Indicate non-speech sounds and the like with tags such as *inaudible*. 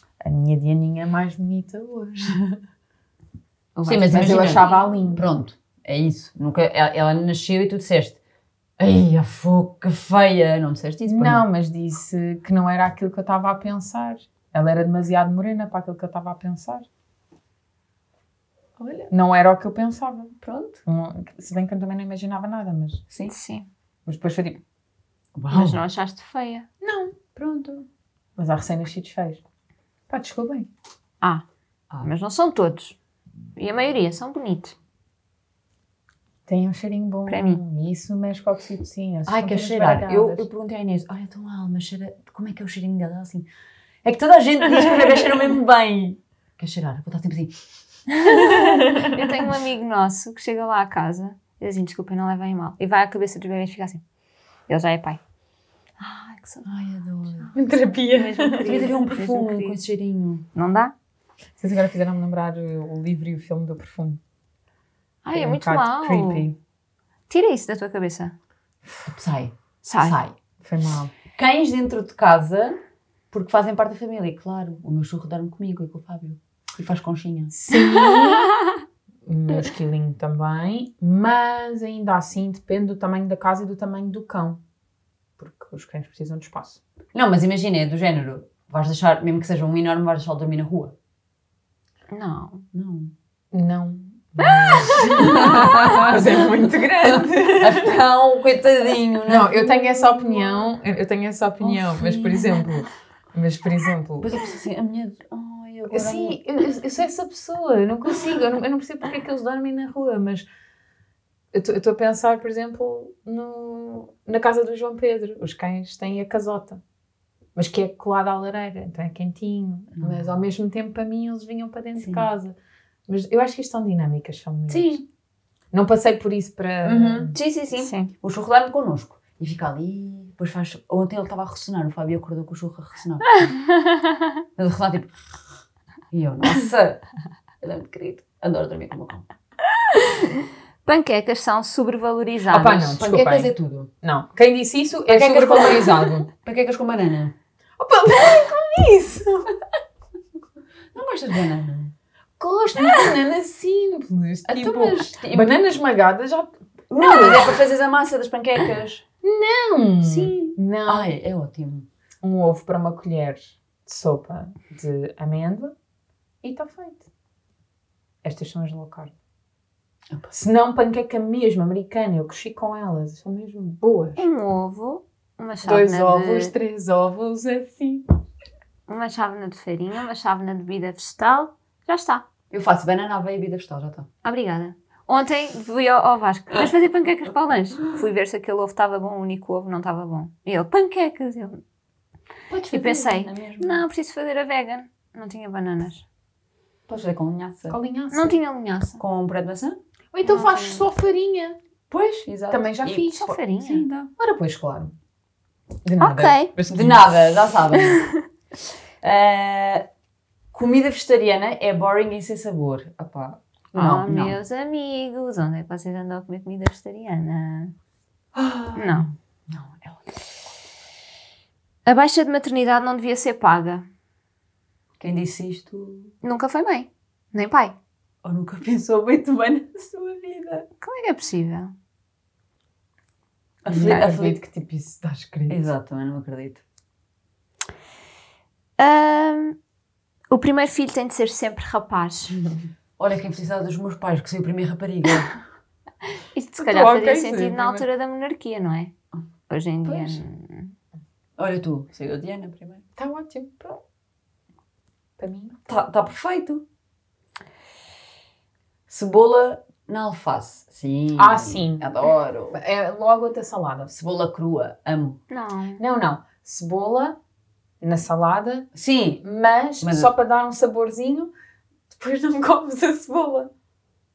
A minha Dianinha é mais bonita hoje. Sim, mas, Mas eu imagina. achava a linda. Pronto, é isso. Nunca, ela, ela nasceu e tu disseste. Ai, a foca feia! Não disseste isso? pois Não, mas disse que não era aquilo que eu estava a pensar. Ela era demasiado morena para aquilo que eu estava a pensar. Olha. Não era o que eu pensava. Pronto. Não- Se bem que eu também não imaginava nada, mas, Sim, sim. mas depois foi tipo, Uau. Mas não achaste feia. Pronto. mas há recém-nascidos feios. Pá, desculpem. Ah, mas não são todos. E a maioria são bonitos. Tem um cheirinho bom. Para mim. Isso mexe com a oxitocina. Ai, quer quer cheirar? Eu, eu perguntei à Inês, olha, então alma, cheira, como é que é o cheirinho dela? Ela assim, é que toda a gente diz que os bebês cheiram mesmo bem. Quer cheirar? Eu vou estar sempre assim. Eu tenho um amigo nosso que chega lá à casa e diz assim, desculpem, não levem mal. E vai à cabeça dos bebês e fica assim. Ele já é pai. Ai, que saudade. Ai, *laughs* adoro. Terapia. Mesmo Devia querido, ter um mesmo perfume com querido. esse cheirinho. Não dá? Vocês agora fizeram-me lembrar uh, o livro e o filme do perfume. Ai, é um muito bocado mau. creepy. Tira isso da tua cabeça. Sai. Sai. Oh. Foi mal. Cães dentro de casa, porque fazem parte da família. E claro, o meu churro dorme comigo e com o Fábio. E faz conchinha. Sim. o meu esquilinho também. Mas ainda assim depende do tamanho da casa e do tamanho do cão. Porque os cães precisam de espaço. Não, mas imagina, é do género. Vais deixar, mesmo que seja um enorme, vais deixá-lo dormir na rua. Não. Não. Não. Ah! Mas é muito grande. Então, coitadinho. Não, eu tenho essa opinião, eu eu tenho essa opinião, mas por exemplo, mas por exemplo, Depois eu penso assim, a minha... Ai, agora... Sim, Assim, eu, eu- eu sou essa pessoa, eu não consigo, eu não, eu não percebo porque é que eles dormem na rua, mas eu estou a pensar, por exemplo, no, na casa do João Pedro. Os cães têm a casota, mas que é colada à lareira, então é quentinho, mas ao mesmo tempo para mim eles vinham para dentro Ah. Sim. de casa. Mas eu acho que isto são dinâmicas familiares. Sim. Não passei por isso para. Uhum. Sim, sim, sim. O churro dorme connosco. E fica ali, depois faz... Ontem ele estava a ressonar, o Fábio acordou com o churro a *laughs* ressonar. Ele ressonar, tipo... E eu, nossa! Ele é muito querido. Adoro dormir com o meu cão. Panquecas são Ah, sobrevalorizadas. Opa, não. Desculpem. Panquecas é tudo. Não, quem disse isso é Panquecas com- supervalorizado. Panquecas é com banana. Opa, parem com isso! *laughs* Não gostas de banana? *laughs* Gosto de *laughs* banana simples. Ah, Tipo, tu, mas... banana esmagada já. Não, mas é para fazeres a massa das panquecas. Não! Sim. Não. Ai, é ótimo. Um ovo para uma colher de sopa de amêndoa e está feito. Estas são as low carb. Opa. Se não, panqueca mesmo, americana, eu cresci com elas, são mesmo boas. Um ovo, Uma chávena Dois de- ovos, três ovos, assim. uma chávena de farinha, uma chávena de bebida vegetal. Já está. Eu faço banana, aveia e bebida vegetal, já está. Obrigada. Ontem fui ao, ao Vasco. Mas fazer panquecas para o lanche. Fui ver se aquele ovo estava bom, o único ovo não estava bom. E ele, panquecas. Eu, Podes E pensei, na mesma. não, preciso fazer a vegan. Não tinha bananas. Podes fazer com linhaça. Colinhaça. Não tinha linhaça. Com um puré de maçã? Ah, Ou então não fazes tem. só farinha. Pois, exato. Também já E- fiz. Só farinha. Sim, dá. Ora, pois, claro. De Ok. De nada, já sabem. *laughs* Eh, comida vegetariana é boring e sem sabor. Opá, não, Ah, oh, não. meus amigos, onde é que vocês andam a comer comida vegetariana? Não. Não, é ótimo. A baixa de maternidade não devia ser paga. Quem disse isto Nunca foi mãe. Nem pai. ou nunca *laughs* pensou muito bem na sua vida. Como é que é possível? Afli- Não afli- acredito que tipo isso está escrito. Exato, também não acredito. Ahm, o primeiro filho tem de ser sempre rapaz. Olha que infelicidade dos meus pais, que sou a primeira rapariga. Isto se Então, calhar fazia ok, sim, sentido na primeiro. altura da monarquia, não é? Hoje em dia. Pois. Olha tu, saiu a Diana primeiro. Está Tá ótimo, pronto. Para mim. tá. Está Tá, perfeito. Cebola na alface. Sim. Ah, sim. Adoro. É logo outra salada. Cebola crua, amo. Não. Não, não. Cebola na salada, Sim. mas, Mas- só para dar um saborzinho, depois não comes a cebola.